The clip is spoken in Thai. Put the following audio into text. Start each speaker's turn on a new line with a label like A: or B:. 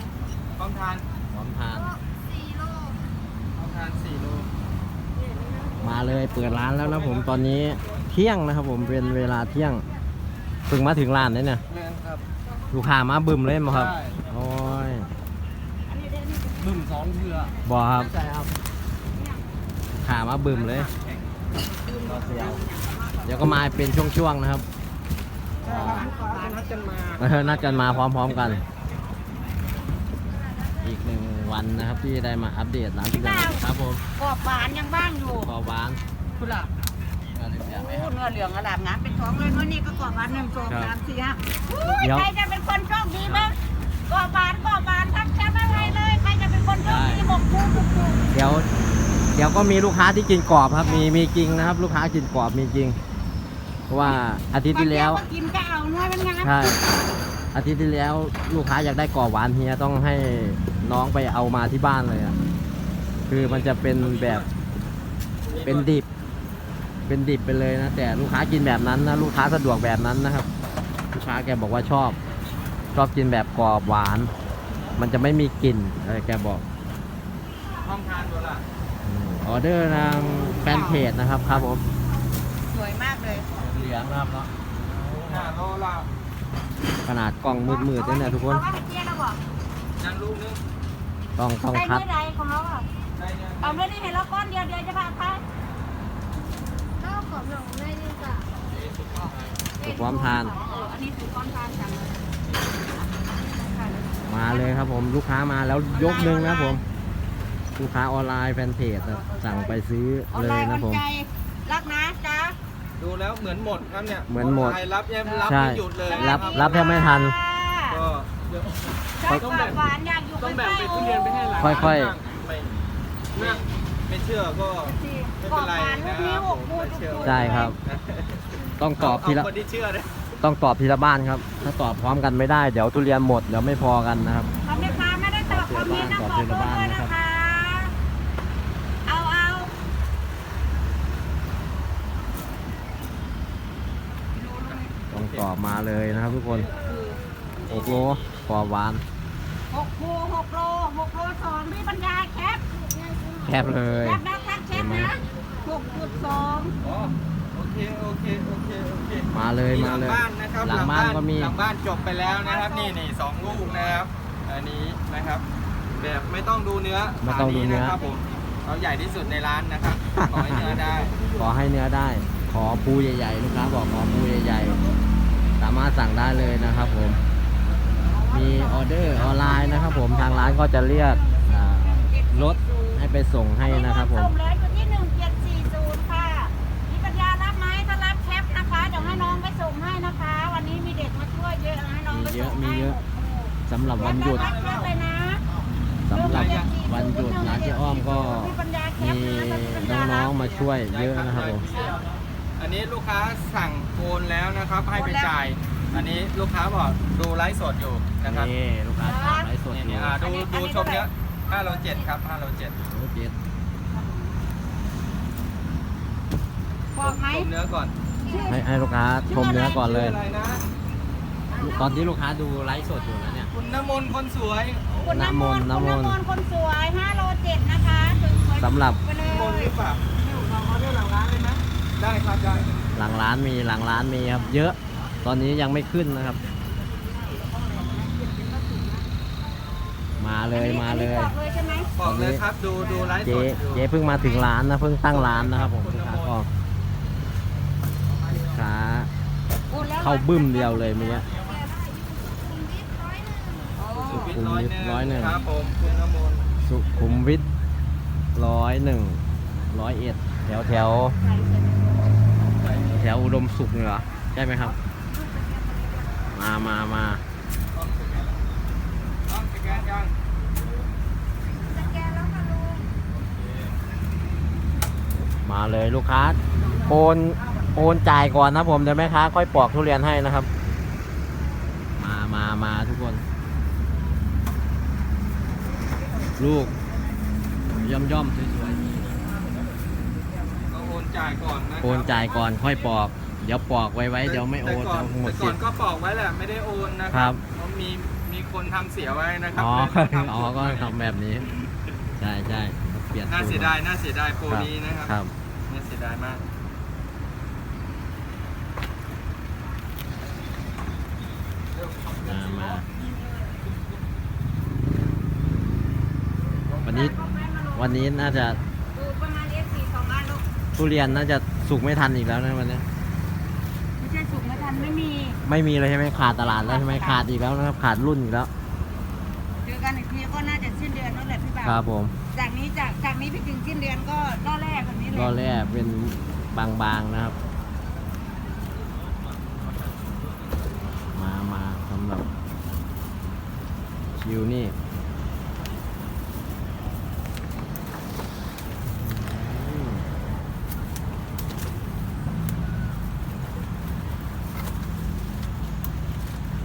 A: พร้อมทาน
B: พร้อมทาน
A: พร้อมทานสี่โล
B: มาเลยเปิดร้านแล้วนะผมตอนนี้เที่ยงนะครับ ผมเป็นเวลาเที่ยงเพิ่งมาถึงร้านเลยเนี่ย
A: เงินครับ
B: ลูกค้ามาบึมเลยมั้งครับ
A: ใช่
B: โอ้ย
A: บึ้มสองเทือบ
B: อครับ
A: ใช่ครับ
B: ขามาบึมเลยเดี๋ยวก็มาเป็นช่วงๆนะครับ
A: ใช่ครับลูกค้านัดกันมา
B: เออนัดกันมาพร้อมๆกัน อีกหนึ่งวันนะครับที่ได้มาอัปเดตร้านที่เดิมครับผม
C: กรอบหวานยังบ้างอยู่
B: กอหวาน
A: คุณล่ะ
B: เงินเหลือไหม
C: โอ้
B: ครับ
C: เนื้อเหลืองอลามงามเป็นของเลยเมื่อนี้ก็กรอบหวานหนึ่งสอง
B: ครับ
C: สามสี่ห้าอุ้ย
B: เดี๋ยว
C: ใครจะเป็นคนโชคดีบ้าง กรอบหวานกรอบหวานทักแชทมาให้เลยใครจะเป็นคนโชคดีบอกกูถูกถูก
B: เดี๋ยว เดี๋ยวก็มีลูกค้าที่กินกรอบครับ มีมีจริงนะครับ ลูกค้ากินกรอบมีจริงเพราะว่าอาทิตย์ที่แล้ว
C: บางทีก็กินก็เอาเนื้อมันงาม
B: ใช่อาทิตย์ที่แล้วลูกค้าอยากได้กรอบหวานเฮียต้องให้น้องไปเอามาที่บ้านเลยอะคือมันจะเป็นแบบเป็นดิบ เป็นดิบไปเลยนะแต่ลูกค้ากินแบบนั้นนะลูกค้าสะดวกแบบนั้นนะครับ ลูกค้าแกบอกว่าชอบ ชอบกินแบบกรอบหวาน มันจะไม่มีกลิ่นอะไรแกบอก
A: ห้องทานตัวละ
B: อืมออเดอร์ทางแฟนเพจนะครับครับผม
C: สวยมากเลย
B: เหลืองนะครับเนาะ
A: ห้าโลละ
B: ขนาดกล่องมืดๆด้วยเนี่ยทุกคน
C: เขาให้เจี๊ยบแล้วบอก
A: ยังลูกนึง
B: ต้องต้อง
C: ได้
B: คัด
C: เมื่อไรของเราอะ
A: ได้เนี่ย
C: เอาเมื่อนี้เห็นเราก้อนเดียวเดียวจะพาใคร
D: ข้าวของหนองได้ดีกว่า
B: สุกพร้อมทาน
C: เอออันนี้ถือก้อนทานจังเลย
B: มาเลยครับผมลูกค้ามาแล้วยกหนึ่งนะครับผม ลูกค้าออนไลน์แฟนเพจนะสั่งไปซื้อ
C: ออน
B: เล
C: ไล
B: ย
C: น์
B: นะ
C: วัน
B: ผม
C: ใจรักนะจ๊ะ
A: ดูแล้วเหมือนหมดครับเนี่ย
B: เหมือนหมด
A: ใครรับยังรับ
B: ใช่
A: ไม่หยุดเลย
B: รับ
A: นะค
B: รับแทบไม่ทัน
A: ก็เดี๋ยว
C: ชอบความหวานอยากอยู่
A: ต้อง
C: ใก
A: แบ่ง
C: ล้
A: ไป
C: ๆ
A: ทุเรียนไปให้หลาน
B: ค่อยๆ
A: นั่งไม่นั่งไม่เชื่อก็ไม่
C: กร
A: เป็
C: อนบ
A: ไร
C: หวานลูกนี้หกพูดทุกคน
B: ใช่ครับ ต้องตอบทีละ
A: เาคนที่เชื่อเลย
B: ต้องตอบทีละบ้านครับ ถ้าตอบพร้อมกันไม่ได้เดี๋ยวทุเรียนหมดเดี๋ยวไม่พอกันนะครับ
C: คำเดียวค่ะไม่ได้ตอบคอมเมนต์นะขอโทษด้วยนะคะ เอาเอา
B: ต้องตอบมาเลยนะครับทุกคนโอ้โหกรอบหวาน
C: หกโลหกโลหกโลสองพี่ปัญญาแคป
B: แคบเลย
C: แคปนะแคปแคปนะหกจุดสอง
A: อ๋อโอ เคโอเคโอเคโอเค
B: มาเลย
A: ห
B: มา
A: ลัง
B: เลย
A: บ้านนะครับ
B: หลังบ้านก็มี
A: หลังบ้านจบไปแล้วนะครับนี่นี่สองลูกนะครับอันนี้นะครับ แบบไม่ต้องดูเนื้อ
B: ไม่ต้องดูเนื้อ
A: ฝานะครับผมเราใหญ่ที่สุดในร้านนะครับขอให้เนื้อได้
B: ขอให้เนื้อได้ ขอปูใหญ่ๆลูกค้าบอกขอปูใหญ่ๆสามารถสั่งได้เลยนะครับผม มีออเดอร์ออนไลน์นะครับ ผมทางร้านก็จะเรียกอ่ารถให้ไปส่งให้นะครับผม
C: มีเยอะสำ
B: หรับวันหยุด
C: รับแคปเลยนะ
B: สำหรับวันหยุดร้านเจ๊อ้อมก็
C: พี่ปัญญาแค
B: มี
C: ปนะถ้าพี่ปัญญา
B: น้
C: รั
B: อบงๆมาช่วยเยอะนะครับผม
A: อันนี้ลูกค้าสั่งโอนแล้วนะครับให้ไปจ่าย อันนี้ลูกค้าบอกดูไลฟ์สดอยู่นะครับ
B: นี่ลูกค้าถามไลฟ์สด
A: นี่
B: อยู่
A: นี่อ่าดูดูชมเนี้ย5โล7ครับ5โล7
B: โอ้เจ็ด
C: บอกไหม
A: ชมเนื้อก่อน
B: ให้ให้ลูกค้าชมเนื้อก่อนเลย
A: ชื่อะไรนะ
B: ตอนที่ลูกค้าดูไลฟ์สดอยู่นะเนี่ย
A: คุณน้ำมนต์คนสวย
C: คุณน้ำมนต์
B: น้ำ
C: คุณ
B: มนต์
C: น้ำมนต์คนสวย5โล7นะคะสวยๆ
B: สำหรับ
C: ไปเล
A: น้ำมนต์ห
C: ย
A: รือเปล่าเอาออเดอร์หลังร้านเลยไหมได้ครับได้
B: หลังร้านมีหลังร้านมีครับ เยอะ ตอนนี้ยังไม่ขึ้นนะครับ มาเลยมาเลย
C: บอกเลยใช่ไหม
A: บอกเลยครับดูดูไลฟ์ส
B: เจ๊
A: ดอยู่
B: เจ๊เพิ่งมาถึงร้านนะเพิ่งตั้งร้านนะครับผมลูกค้าก็ลูกค้า
C: โอนแล้ว
B: เข้าบึ้มเดียวเลยเมื่อกี้
A: สุ ขุม
B: สุขุมวิ
A: วิ
B: ทร้อยหนึ่ง
A: ครับผมคุณน้ำมนต์
B: สุขุมวิทร้อยหนึ่งร้อยเอ็ดแถวแถวแถวอุดมสุขเหรอใช่ไหมครับ มามามา
A: ต้องสแกนต้องสแกนยัง
B: มาเลยลูกค้าโอนโอนจ่ายก่อนนะผมเดี๋ยวแม่ค้าค่อยปอกทุเรียนให้นะครับ มามามาทุกคน ลูก ย่อมย่อมๆสวยๆนี่นะ
A: ต้องโอนจ่ายก่อนนะครับ
B: โอนจ่ายก่อนค่อยปอก เดี๋ยวปอกไว้ไว้เดี๋ยวไม่โอน
A: แต่ก่
B: เดี๋ยวหมด
A: แต่
B: สิ
A: ก่อ
B: ท
A: น
B: ธิ์
A: ก็บอกไว้แหละไม่ได้โอนนะค
B: ครั
A: รับเพราะมีมีคนทำเสียไว้นะครั
B: อ๋อ
A: เลยต้ง
B: อ๋อ
A: สูตร
B: ก็
A: ใหม่
B: ทำแบบนี้ ใช่ใช่เปลี่ยน
A: น่า
B: สูตร
A: เสียดายน่าเสียดายโปร
B: ครับ
A: นี้นะครับ
B: ครับ
A: น่าเสียดายมาก
B: มามา วันนี้วันนี้น่าจะ
C: ดูประมาณ S4 สองอันลูก
B: ทุเรียนน่าจะสุกไม่ทันอีกแล้วนะวันนี้
C: ไม่ใช่สุกไม่ทันไม่มี
B: ไม่มีเลยใช่ไหมขาดตลาดแล้วใช่ไหมขาดอีกแล้วนะครับขาดรุ่นอีกแล้ว
C: เจอกันอีกทีก็น่าจะสิ้นเดือนนั่นแหละพี่บ่าว
B: ครับผม
C: จากนี้จากจากนี้ไปถึงสิ้นเดือนก็รอบแรกแบบนี้เลย
B: ก็แรกเป็นบางๆนะครับ มามาสำหรับคิวนี่